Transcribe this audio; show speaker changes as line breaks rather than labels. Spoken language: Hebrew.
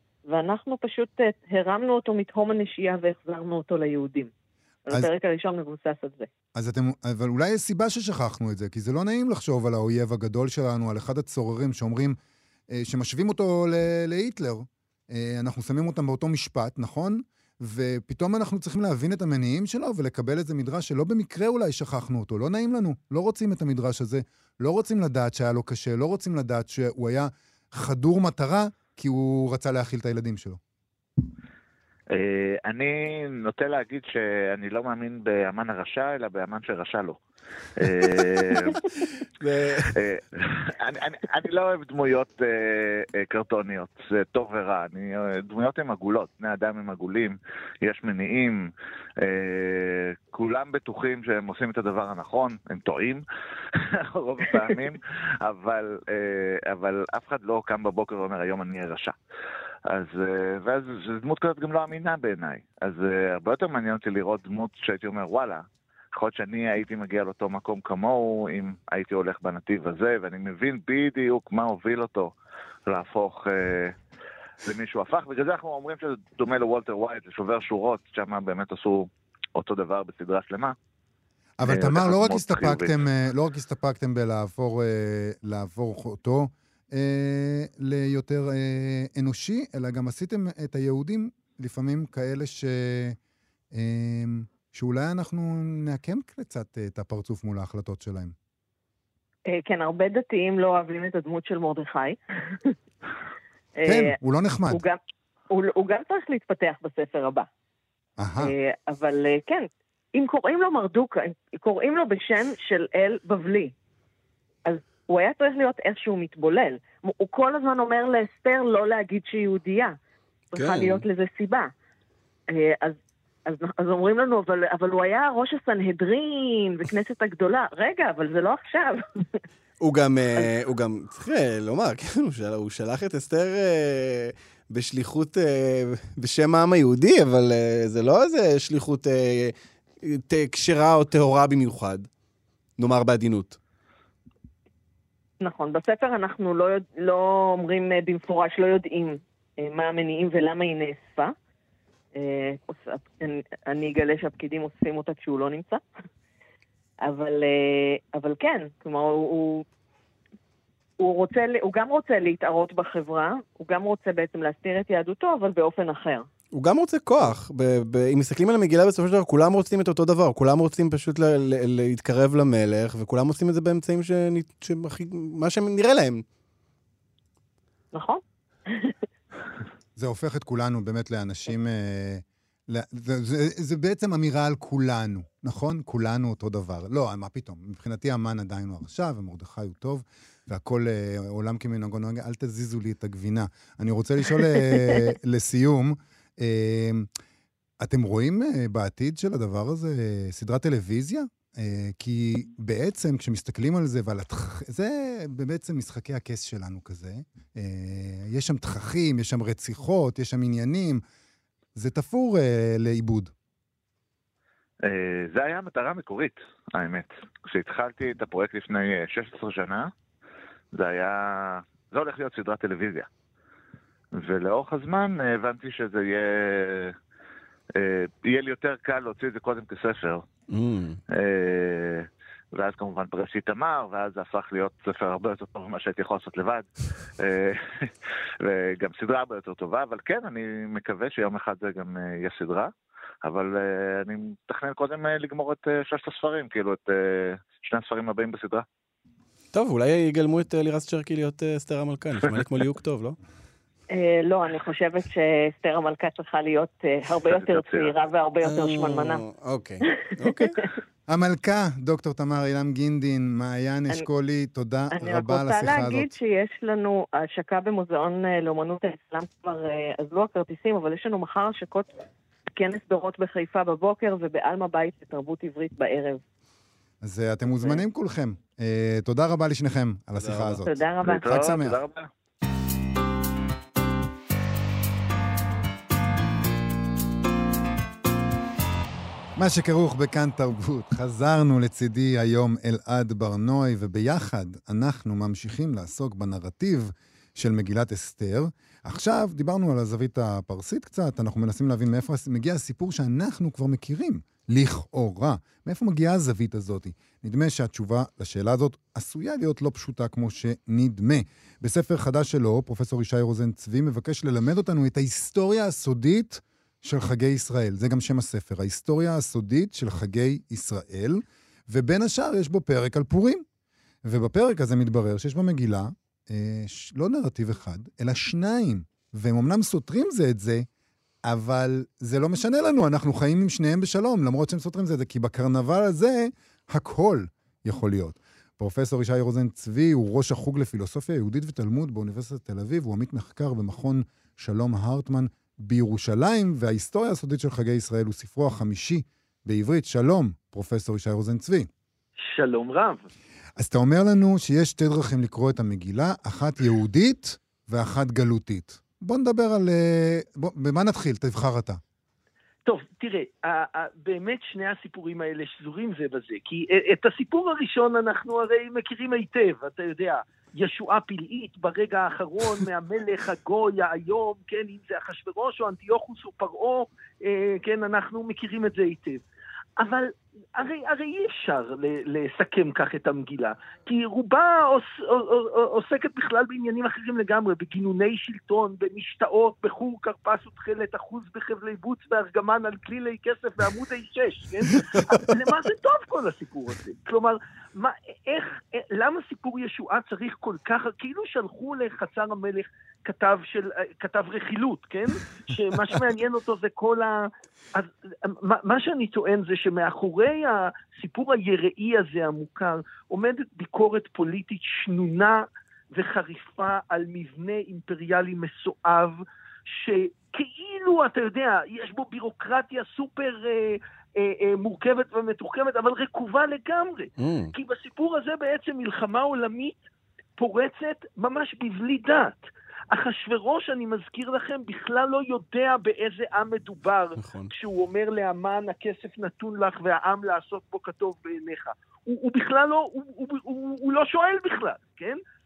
ואנחנו פשוט אה, הרמנו אותו מתהום הנשייה והחזרנו אותו ליהודים. אז הפרק הראשון מבוסס על זה.
אז אתם, אבל אולי יש סיבה ששכחנו את זה, כי זה לא נעים לחשוב על האויב הגדול שלנו, על אחד הצוררים שאומרים, אה, שמשווים אותו להיטלר. אה, אנחנו שמים אותם באותו משפט, נכון? ופתאום אנחנו צריכים להבין את המניעים שלו ולקבל איזה מדרש שלא במקרה אולי שכחנו אותו, לא נעים לנו, לא רוצים את המדרש הזה, לא רוצים לדעת שהיה לו קשה, לא רוצים לדעת שהוא היה חדור מטרה כי הוא רצה להאכיל את הילדים שלו.
אה, אני נוטה להגיד שאני לא מאמין באמן הרשע, אלא באמן שרשע לו. אה, אה, אני, לא אוהב דמויות קרטוניות, זה טוב ורע. דמויות הן עגולות, בני אדם הם עגולים, יש מניעים, כולם בטוחים שהם עושים את הדבר הנכון, הם טועים רוב הפעמים, אבל אף אחד לא קם בבוקר ואומר היום אני אהיה רשע. אז, אה, ואז זו דמות כזאת גם לא אמינה בעיניי. אז אה, הרבה יותר מעניין אותי לראות דמות שהייתי אומר, וואלה, יכול להיות שאני הייתי מגיע לאותו מקום כמוהו אם הייתי הולך בנתיב הזה, ואני מבין בדיוק מה הוביל אותו להפוך אה, למי שהוא הפך. בגלל זה אנחנו אומרים שזה דומה לוולטר ווייט, לשובר שורות, שם באמת עשו אותו דבר בסדרה שלמה.
אבל
אה,
תמר,
לקחת
לא רק הסתפקתם, לא רק הסתפקתם בלעבור לעבור אותו אה, ליותר אה, אנושי, אלא גם עשיתם את היהודים לפעמים כאלה ש... אה, שאולי אנחנו נעקם קצת אה, את הפרצוף מול ההחלטות שלהם.
אה, כן, הרבה דתיים לא אוהבים את הדמות של מרדכי. אה,
כן, הוא לא נחמד.
הוא גם- הוא הוא גם צריך להתפתח בספר הבא.
אהה,
אה, אבל אה, כן, אם קוראים לו מרדוק, קוראים לו בשם של אל בבלי, אז הוא היה צריך להיות איכשהו מתבולל. הוא כל הזמן אומר לאסתר לא להגיד שהיא יהודייה. צריכה
כן.
להיות לזה סיבה. אה, אז, אז, אז אומרים לנו, אבל, אבל הוא היה ראש הסנהדרין וכנסת הגדולה. רגע, אבל זה לא עכשיו.
הוא גם, אה, הוא גם, צריך אה, לומר, כן, הוא של- הוא שלח את אסתר בשליחות בשם העם היהודי, אבל זה לא איזה שליחות כשרה או טהורה במיוחד, נאמר בעדינות.
נכון, בספר אנחנו לא, יודע, לא אומרים אה, במפורש, לא יודעים אה, מה המניעים ולמה היא נאספה. אה, אני- אגלה שהפקידים אוספים אותה כשהוא לא נמצא. אבל, אבל כן, כלומר, הוא, הוא, רוצה, הוא גם רוצה להתערות בחברה, הוא גם רוצה בעצם להסתיר את יהדותו, אבל באופן אחר.
הוא גם רוצה כוח. ב- ב- אם מסתכלים על המגילה בסופו של דבר, כולם רוצים את אותו דבר. כולם רוצים פשוט ל- ל- להתקרב למלך, וכולם עושים את זה באמצעים שנ- שהכי... מה שנראה להם.
נכון?
זה הופך את כולנו באמת לאנשים... אה, זה, זה, זה בעצם אמירה על כולנו, נכון? כולנו אותו דבר. לא, מה פתאום? מבחינתי המן עדיין הוא הרשע, ומרדכי הוא טוב, והכל אה, עולם כמנהגו נוהג, אל תזיזו לי את הגבינה. אני רוצה לשאול אה, לסיום, אתם רואים אה, בעתיד של הדבר הזה סדרת טלוויזיה? אה, כי בעצם כשמסתכלים על זה ועל התכ... זה בעצם משחקי הכס שלנו כזה. אה, יש שם תככים, יש שם רציחות, יש שם עניינים. זה תפור לאיבוד.
זה היה המטרה המקורית, האמת. כשהתחלתי את הפרויקט לפני אה, 16 שנה, זה היה... זה הולך להיות סדרת טלוויזיה. ולאורך הזמן אה, הבנתי שזה יהיה... אה, יהיה לי יותר קל להוציא את זה קודם כספר.
Mm.
אה, ואז כמובן פגשתי את תמר, ואז זה הפך להיות ספר הרבה יותר טוב ממה שהייתי יכול לעשות לבד. וגם סדרה הרבה יותר טובה, אבל כן, אני מקווה שיום אחד זה גם יהיה סדרה. אבל uh, אני מתכנן קודם uh, לגמור את uh, שלושת הספרים, כאילו את uh, שני הספרים הבאים בסדרה.
טוב, אולי יגלמו את לירז צ'רקי להיות אה, אסתר המלכה, נשמע לי כמו ליהוק טוב, לא?
אה, לא, אני חושבת שאסתר המלכה צריכה להיות אה, הרבה יותר צעירה והרבה יותר שמנמנה.
אוקיי, אוקיי.
המלכה, דוקטור תמר אילם גינדין, מעיין
אני-
אשכולי, תודה
אני רק
רבה על
רוצה
השיחה
להגיד
הזאת.
שיש לנו השקה במוזיאון אה, לאומנות האסלאם כבר אזלו הכרטיסים, אבל יש לנו מחר השקות כנס דורות בחיפה בבוקר ובעלמה בית לתרבות עברית בערב.
אז אתם מוזמנים כולכם. תודה רבה לשניכם על השיחה. הזאת.
תודה רבה.
להתראות,
שמח. מה שכרוך בכאן תרבות, חזרנו לצידי היום אלעד ברנועי, וביחד אנחנו ממשיכים לעסוק בנרטיב של מגילת אסתר. עכשיו, דיברנו על הזווית הפרסית קצת, אנחנו מנסים להבין מאיפה מגיע הסיפור שאנחנו כבר מכירים, לכאורה. מאיפה מגיעה הזווית הזאת? נדמה שהתשובה לשאלה הזאת עשויה להיות לא פשוטה כמו שנדמה. בספר חדש שלו, פרופ' ישי רוזן צבי מבקש ללמד אותנו את ההיסטוריה הסודית של חגי ישראל. זה גם שם הספר, ההיסטוריה הסודית של חגי ישראל, ובין השאר יש בו פרק על פורים. ובפרק הזה מתברר שיש במגילה אה, לא נרטיב אחד, אלא שניים. והם אמנם סותרים זה את זה, אבל זה לא משנה לנו, אנחנו חיים עם שניהם בשלום, למרות שהם סותרים זה את זה, כי בקרנבל הזה הכל יכול להיות. פרופסור ישי רוזן צבי הוא ראש החוג לפילוסופיה יהודית ותלמוד באוניברסיטת תל אביב, הוא עמית מחקר במכון שלום הרטמן בירושלים, וההיסטוריה הסודית של חגי ישראל הוא ספרו החמישי בעברית. שלום, פרופסור ישי רוזן צבי.
שלום רב.
אז אתה אומר לנו שיש שתי דרכים לקרוא את המגילה, אחת יהודית ואחת גלותית. בוא נדבר על... אה, בוא, במה נתחיל? תבחר אתה.
טוב, תראה, באמת שני הסיפורים האלה שזורים זה בזה, כי את הסיפור הראשון אנחנו הרי מכירים היטב, אתה יודע, ישועה פלאית ברגע האחרון מהמלך הגוי האיום, כן, אם זה אחשורוש או אנטיוכוס או פרעה, אה, כן, אנחנו מכירים את זה היטב. אבל הרי, הרי אי אפשר לסכם כך את המגילה, כי רובה עוס, עוסקת בכלל בעניינים אחרים לגמרי, בגינוני שלטון, במשתאות, בחור כרפס ותכלת, אחוז בחבלי בוץ וארגמן על כלילי כסף ועמודי שש, כן? למה זה טוב כל הסיפור הזה? כלומר, מה, איך, למה סיפור ישועה צריך כל כך, כאילו שלחו לחצר המלך כתב, של, כתב רכילות, כן? שמה שמעניין אותו זה כל ה... אז מה, מה שאני טוען זה שמאחורי הסיפור היראי הזה המוכר עומדת ביקורת פוליטית שנונה וחריפה על מבנה אימפריאלי מסואב, שכאילו, אתה יודע, יש בו בירוקרטיה סופר... אה, אה, אה, מורכבת ומתוחכמת, אבל רקובה לגמרי. Mm. כי בסיפור הזה בעצם מלחמה עולמית פורצת ממש בבלי דת. אחשורוש, אני מזכיר לכם, בכלל לא יודע באיזה עם מדובר, נכון. כשהוא אומר לאמן, הכסף נתון לך והעם לעשות בו כטוב בעיניך. הוא, הוא בכלל לא, הוא, הוא, הוא, הוא לא שואל בכלל, כן?